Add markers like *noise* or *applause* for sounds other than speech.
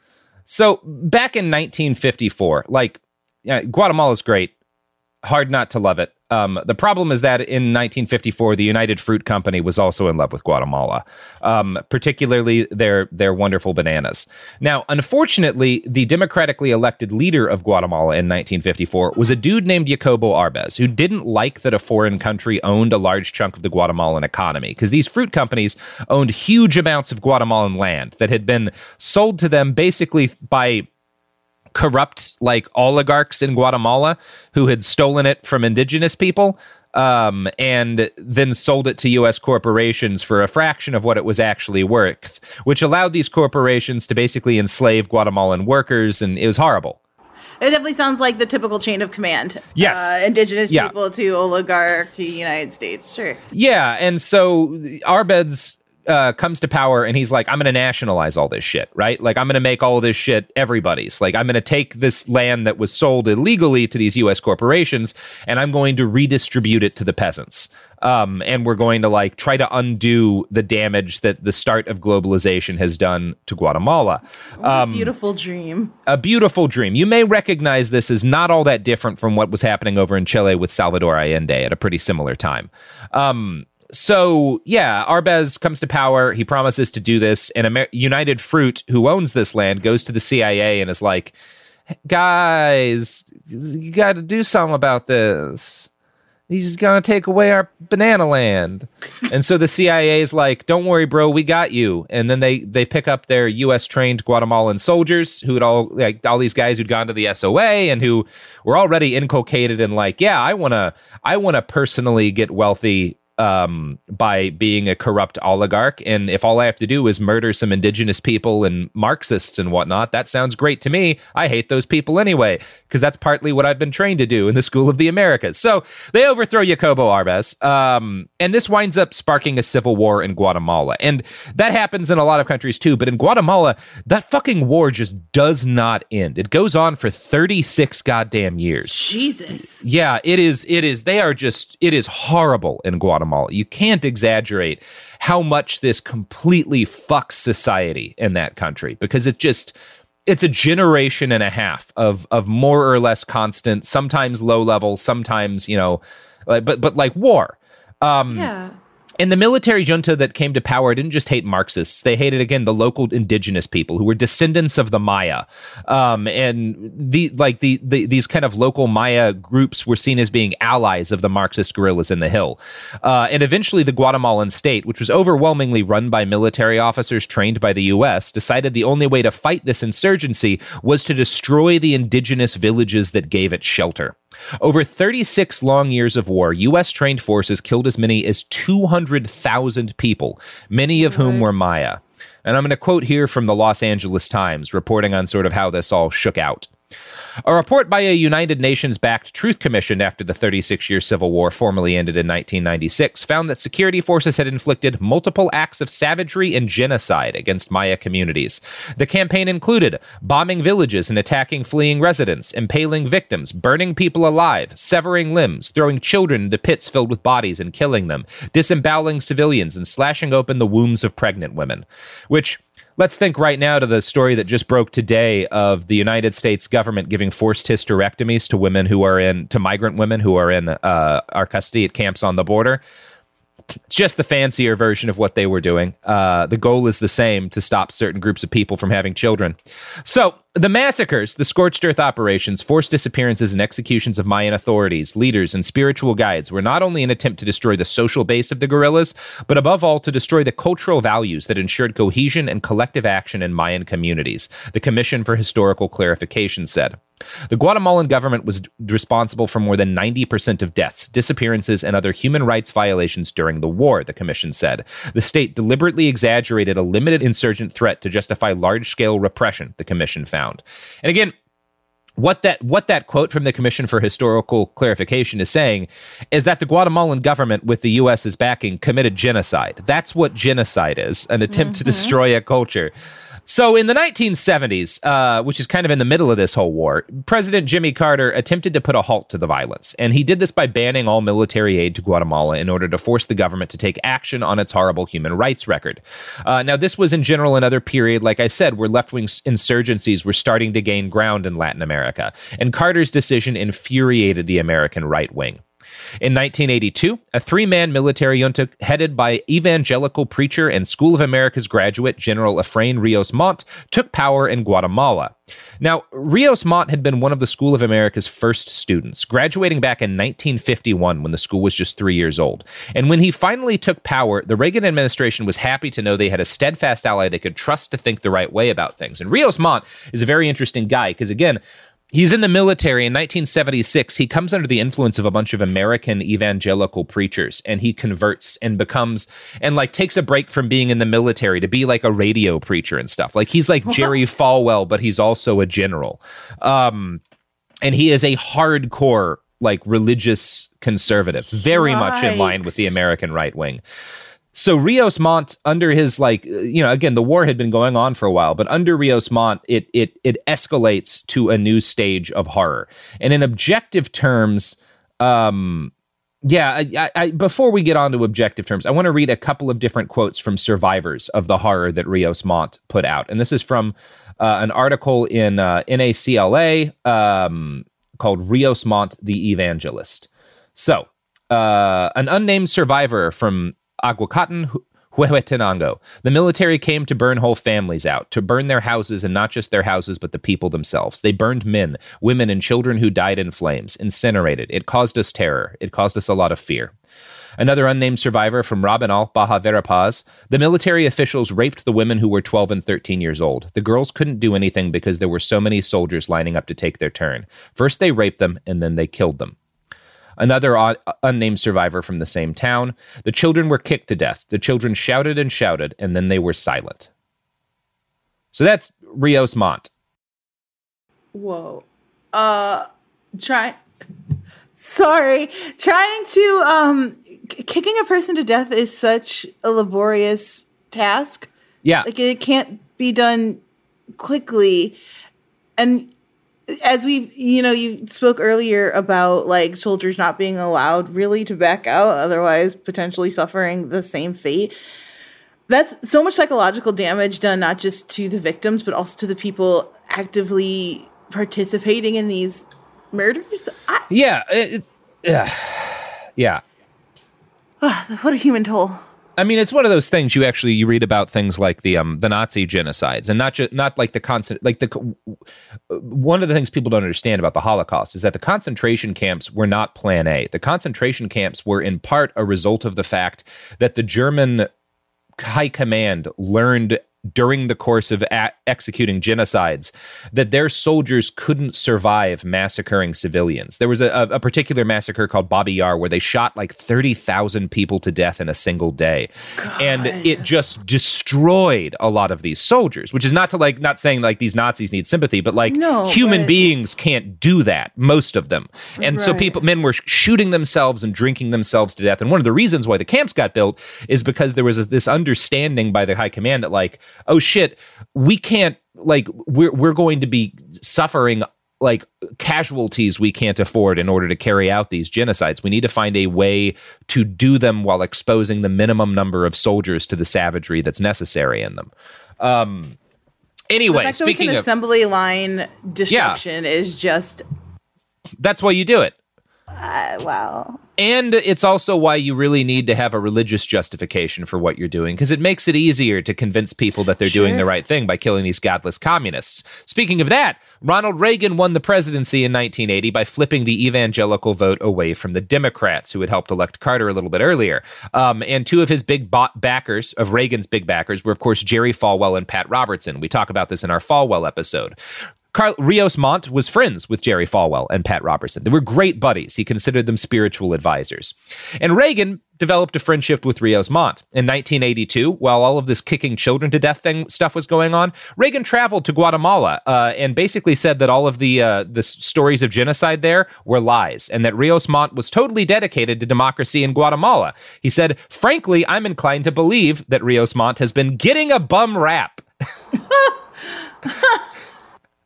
So back in 1954, like yeah, Guatemala's great. Hard not to love it. Um, the problem is that in 1954, the United Fruit Company was also in love with Guatemala, um, particularly their their wonderful bananas. Now, unfortunately, the democratically elected leader of Guatemala in 1954 was a dude named Jacobo Arbenz, who didn't like that a foreign country owned a large chunk of the Guatemalan economy because these fruit companies owned huge amounts of Guatemalan land that had been sold to them basically by corrupt like oligarchs in Guatemala who had stolen it from indigenous people um, and then sold it to U.S. corporations for a fraction of what it was actually worth, which allowed these corporations to basically enslave Guatemalan workers, and it was horrible. It definitely sounds like the typical chain of command. Yes. Uh, indigenous Yeah. people to oligarch to United States. Sure. Yeah, and so Arbenz uh, comes to power and he's like, I'm going to nationalize all this shit, right? Like, I'm going to make all this shit everybody's. Like, I'm going to take this land that was sold illegally to these U.S. corporations and I'm going to redistribute it to the peasants. Um, and we're going to like try to undo the damage that the start of globalization has done to Guatemala. Um, Beautiful dream. a beautiful dream. You may recognize this as not all that different from what was happening over in Chile with Salvador Allende at a pretty similar time. Um, so yeah, Arbenz comes to power. He promises to do this, and Amer- United Fruit, who owns this land, goes to the CIA and is like, "Guys, you got to do something about this." He's gonna take away our banana land, and so the CIA is like, "Don't worry, bro, we got you." And then they they pick up their U.S. trained Guatemalan soldiers who had all like all these guys who'd gone to the SOA and who were already inculcated in like, "Yeah, I wanna I wanna personally get wealthy um, by being a corrupt oligarch. And if all I have to do is murder some indigenous people and Marxists and whatnot, that sounds great to me. I hate those people anyway, because that's partly what I've been trained to do in the School of the Americas. So they overthrow Jacobo Arbenz. Um, and this winds up sparking a civil war in Guatemala. And that happens in a lot of countries too. But in Guatemala, that fucking war just does not end. It goes on for 36 goddamn years. Jesus. Yeah, it is. It is. They are just. It is horrible in Guatemala. You can't exaggerate how much this completely fucks society in that country because it just. It's a generation and a half of of more or less constant, sometimes low level, sometimes you know, like, but but like war. Um, Yeah. And the military junta that came to power didn't just hate Marxists; they hated again the local indigenous people who were descendants of the Maya, um, and the like the, the these kind of local Maya groups were seen as being allies of the Marxist guerrillas in the hill. Uh, and eventually, the Guatemalan state, which was overwhelmingly run by military officers trained by the U.S., decided the only way to fight this insurgency was to destroy the indigenous villages that gave it shelter. Over 36 long years of war, U.S. trained forces killed as many as 200,000 people, many of whom were Maya. And I'm going to quote here from the Los Angeles Times, reporting on sort of how this all shook out. A report by a United Nations backed Truth Commission after the 36 year civil war formally ended in 1996 found that security forces had inflicted multiple acts of savagery and genocide against Maya communities. The campaign included bombing villages and attacking fleeing residents, impaling victims, burning people alive, severing limbs, throwing children into pits filled with bodies and killing them, disemboweling civilians, and slashing open the wombs of pregnant women. Which Let's think right now to the story that just broke today of the United States government giving forced hysterectomies to women who are in, to migrant women who are in uh, our custody at camps on the border. It's just the fancier version of what they were doing. Uh, the goal is the same to stop certain groups of people from having children. So, the massacres, the scorched earth operations, forced disappearances, and executions of Mayan authorities, leaders, and spiritual guides were not only an attempt to destroy the social base of the guerrillas, but above all to destroy the cultural values that ensured cohesion and collective action in Mayan communities, the Commission for Historical Clarification said. The Guatemalan government was responsible for more than 90% of deaths, disappearances, and other human rights violations during the war, the commission said. The state deliberately exaggerated a limited insurgent threat to justify large scale repression, the commission found. And again, what that what that quote from the Commission for Historical Clarification is saying is that the Guatemalan government, with the U.S.'s backing, committed genocide. That's what genocide is: an attempt mm-hmm. to destroy a culture. So, in the 1970s, uh, which is kind of in the middle of this whole war, President Jimmy Carter attempted to put a halt to the violence. And he did this by banning all military aid to Guatemala in order to force the government to take action on its horrible human rights record. Uh, now, this was in general another period, like I said, where left wing insurgencies were starting to gain ground in Latin America. And Carter's decision infuriated the American right wing. In 1982, a three man military junta headed by evangelical preacher and School of America's graduate General Efrain Rios Montt took power in Guatemala. Now, Rios Montt had been one of the School of America's first students, graduating back in 1951 when the school was just three years old. And when he finally took power, the Reagan administration was happy to know they had a steadfast ally they could trust to think the right way about things. And Rios Montt is a very interesting guy because, again, He's in the military in 1976. He comes under the influence of a bunch of American evangelical preachers and he converts and becomes and like takes a break from being in the military to be like a radio preacher and stuff. Like he's like *laughs* Jerry Falwell, but he's also a general. Um, and he is a hardcore like religious conservative, very much in line with the American right wing. So Rios Montt, under his like, you know, again, the war had been going on for a while, but under Rios Montt, it it it escalates to a new stage of horror. And in objective terms, um, yeah, I, I, before we get on to objective terms, I want to read a couple of different quotes from survivors of the horror that Rios Montt put out, and this is from uh, an article in uh, NACLA um, called Rios Montt the Evangelist. So, uh, an unnamed survivor from Aguacatan, Huehuetenango. The military came to burn whole families out, to burn their houses, and not just their houses, but the people themselves. They burned men, women, and children who died in flames, incinerated. It caused us terror. It caused us a lot of fear. Another unnamed survivor from Rabinal, Baja Verapaz. The military officials raped the women who were 12 and 13 years old. The girls couldn't do anything because there were so many soldiers lining up to take their turn. First, they raped them, and then they killed them. Another unnamed survivor from the same town. The children were kicked to death. The children shouted and shouted, and then they were silent. So that's Rios Montt. Whoa. Uh, try. Sorry, trying to um, kicking a person to death is such a laborious task. Yeah, like it can't be done quickly, and as we you know you spoke earlier about like soldiers not being allowed really to back out otherwise potentially suffering the same fate. That's so much psychological damage done not just to the victims but also to the people actively participating in these murders. I, yeah it, yeah. *sighs* Yeah. Ah, what a human toll I mean, it's one of those things you actually you read about things like the um the Nazi genocides and not just not like the constant like the one of the things people don't understand about the Holocaust is that the concentration camps were not Plan A. The concentration camps were in part a result of the fact that the German high command learned during the course of a- executing genocides that their soldiers couldn't survive massacring civilians. There was a, a particular massacre called Babi Yar where they shot like 30,000 people to death in a single day. And it just destroyed a lot of these soldiers, which is not to like, not saying like these Nazis need sympathy, but like No, human but- beings can't do that, most of them. And so people, men were shooting themselves and drinking themselves to death. And one of the reasons why the camps got built is because there was this understanding by the high command that like, oh shit, we can't like we're we're going to be suffering like casualties we can't afford in order to carry out these genocides. We need to find a way to do them while exposing the minimum number of soldiers to the savagery that's necessary in them. Um anyway, the fact that we speaking can of assembly line destruction is just that's why you do it. uh, wow. And it's also why you really need to have a religious justification for what you're doing, because it makes it easier to convince people that they're doing the right thing by killing these godless communists. Speaking of that, Ronald Reagan won the presidency in 1980 by flipping the evangelical vote away from the Democrats, who had helped elect Carter a little bit earlier. Um, and two of his big bot backers, of Reagan's big backers, were, of course, Jerry Falwell and Pat Robertson. We talk about this in our Falwell episode. Carl Rios Montt was friends with Jerry Falwell and Pat Robertson. They were great buddies. He considered them spiritual advisors. And Reagan developed a friendship with Rios Montt. In 1982, while all of this kicking children to death thing stuff was going on, Reagan traveled to Guatemala uh, and basically said that all of the uh, the stories of genocide there were lies, and that Rios Montt was totally dedicated to democracy in Guatemala. He said, "Frankly, I'm inclined to believe that Rios Montt has been getting a bum rap." *laughs* *laughs*